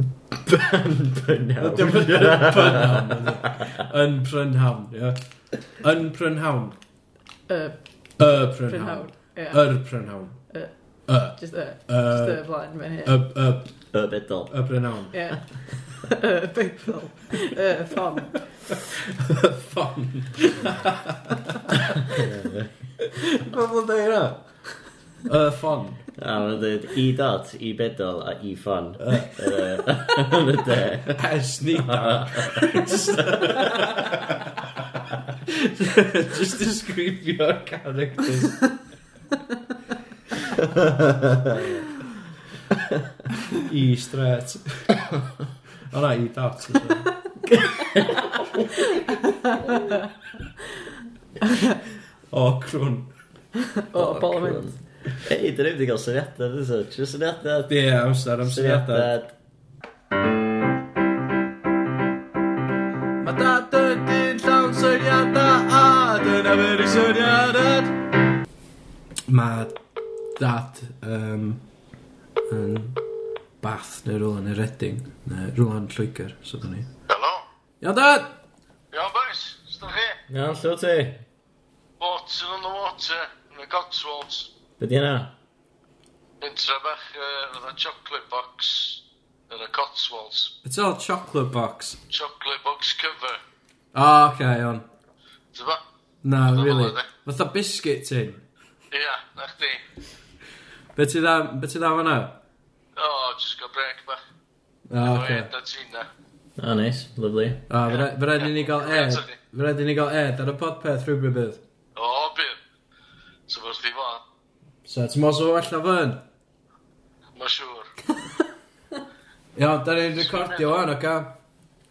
o'n Pnawn. prynawn. ydi. Yn prynhawn, ie. Yn prynhawn. Y Y prynhawn. prynhawn. Ie. Yr prynhawn. Y. Y. Just y. Just y Y. flaen Y. fe'n hyn. Y. Y bedol. Y prynhawn. Ie. Y beibl. Y ffom. Ffon. Pobl yn dweud yna. Y ffon. A mae'n dweud i dot, i bedol a i ffon. Yy. Yy, Yn y de. Es ni da. Just- Just disgrifio'r characters. I E stret. E O na, i dat. O, crwn. O, bol yn mynd. Ei, dyn ni'n cael syniadau, dyn ni'n cael syniadau. Ie, amser, amseriadau. Mae dad yn dyn llawn syniadau a dyna fyr i syniadad. Mae dad um, yn bath neu rhywle yn y redding, neu rhywle yn Lloegr, so dyn ni. Helo? Ia dad! Iawn, boys? Ysdyn chi? Iawn, llw ti. Boats in the water, yn y Cotswolds. Be di hynna? Intra bach uh, with a chocolate box yn y Cotswolds. It's all chocolate box. Chocolate box cover. O, oh, oce, okay, on. Dyma? Na, Dyna really. fo, ydi. Fatha biscuit tin. Ia, yeah, na chdi. Be ti dda, be ti dda fanna? O, oh, just got break bach. O, O, oce. ie, da ti'n na. O, neis, lyflu. O, fe rhaid i ni gael Ie, ed. sorry. Fe rhaid i ni gael ed ar y podpeth rhywbryd bydd. O, byr. So, fos fi fo, So, ti'n mwyn sôn allan fy'n? ma siŵr. Iawn, da ni'n recordio wan, oca?